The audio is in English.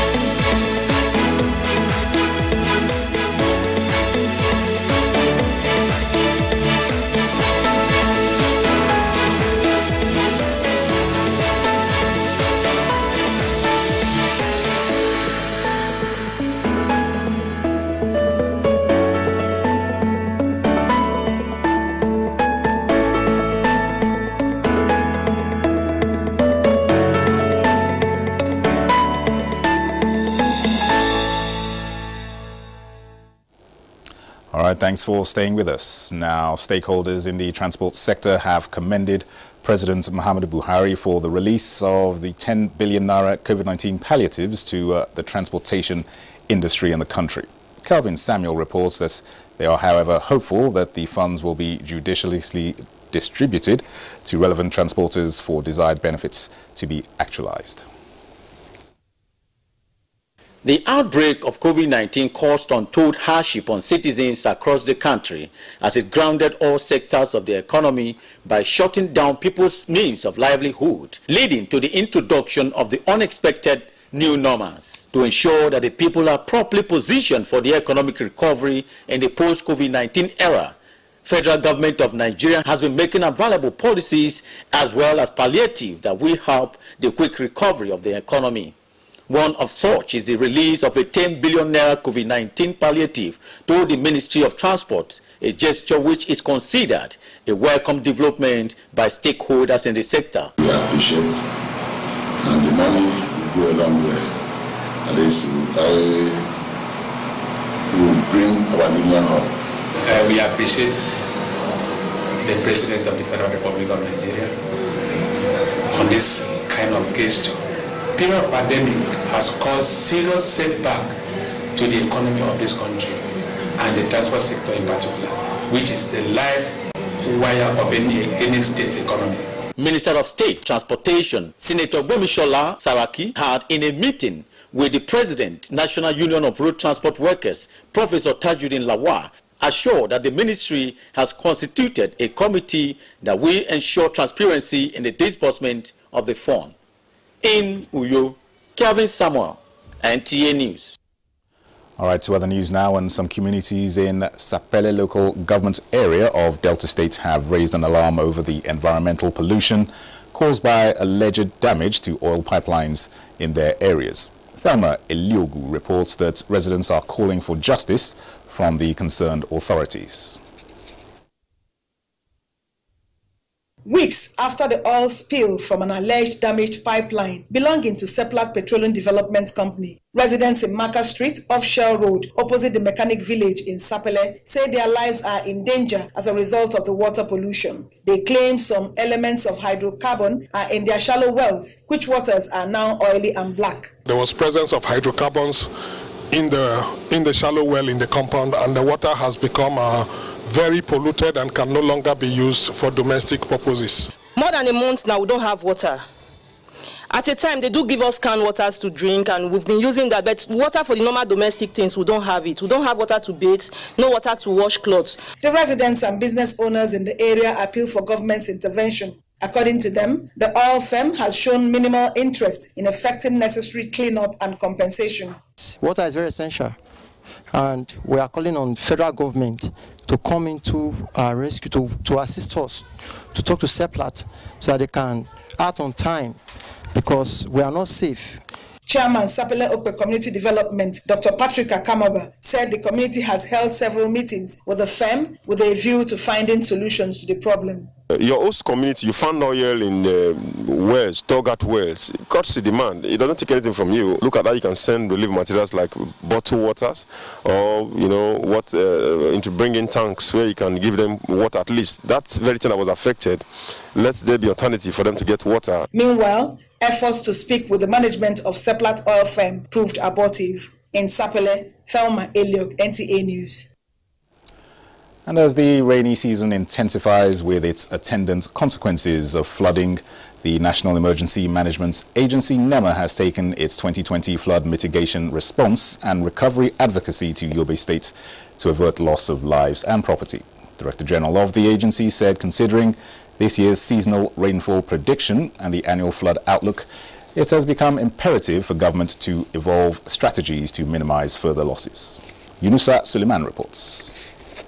Thanks for staying with us. Now, stakeholders in the transport sector have commended President Muhammadu Buhari for the release of the 10 billion naira COVID-19 palliatives to uh, the transportation industry in the country. Kelvin Samuel reports that they are, however, hopeful that the funds will be judiciously distributed to relevant transporters for desired benefits to be actualized. The outbreak of COVID-19 caused untold hardship on citizens across the country as it grounded all sectors of the economy by shutting down people's means of livelihood, leading to the introduction of the unexpected new normals. To ensure that the people are properly positioned for the economic recovery in the post-COVID-19 era, federal government of Nigeria has been making available policies as well as palliative that will help the quick recovery of the economy. One of such is the release of a 10 billion naira COVID-19 palliative to the Ministry of Transport, a gesture which is considered a welcome development by stakeholders in the sector. We appreciate and the money will go a long way. At least will will bring our union up. Uh, we appreciate the President of the Federal Republic of Nigeria on this kind of gesture period of pandemic has caused serious setback to the economy of this country and the transport sector in particular, which is the life wire of any, any state economy. Minister of State Transportation, Senator Gbemisola Saraki, had in a meeting with the President, National Union of Road Transport Workers, Professor Tajuddin Lawal, assured that the ministry has constituted a committee that will ensure transparency in the disbursement of the fund in Uyo. Kevin Samuel, NTA News. All right, to other news now, and some communities in Sapele local government area of Delta State have raised an alarm over the environmental pollution caused by alleged damage to oil pipelines in their areas. Thelma Eliogu reports that residents are calling for justice from the concerned authorities. Weeks after the oil spill from an alleged damaged pipeline belonging to Seplat Petroleum Development Company, residents in Maka Street off Shell Road, opposite the Mechanic Village in Sapele, say their lives are in danger as a result of the water pollution. They claim some elements of hydrocarbon are in their shallow wells, which waters are now oily and black. There was presence of hydrocarbons in the in the shallow well in the compound, and the water has become uh, very polluted and can no longer be used for domestic purposes. More than a month now, we don't have water. At a time, they do give us canned waters to drink, and we've been using that. But water for the normal domestic things, we don't have it. We don't have water to bathe, no water to wash clothes. The residents and business owners in the area appeal for government's intervention. According to them, the oil firm has shown minimal interest in effecting necessary cleanup and compensation. Water is very essential and we are calling on federal government to come into our rescue to, to assist us to talk to Seplat so that they can act on time because we are not safe. Chairman Sapele Okpe Community Development, Dr. Patrick Akamaba, said the community has held several meetings with the firm with a view to finding solutions to the problem. Uh, your host community, you found oil in uh, wells, dug out wells. It cuts the demand. It doesn't take anything from you. Look at that. you can send relief materials like bottled waters, or you know what uh, into bringing tanks where you can give them water at least. That's very thing that was affected. Let there be alternative for them to get water. Meanwhile, efforts to speak with the management of Seplat Oil Firm proved abortive. In Sapele, Thelma Eliok, NTA News. And as the rainy season intensifies with its attendant consequences of flooding, the National Emergency Management Agency, NEMA, has taken its 2020 flood mitigation response and recovery advocacy to Yobe State to avert loss of lives and property. Director General of the agency said considering this year's seasonal rainfall prediction and the annual flood outlook, it has become imperative for government to evolve strategies to minimize further losses. Yunusa Suleiman reports.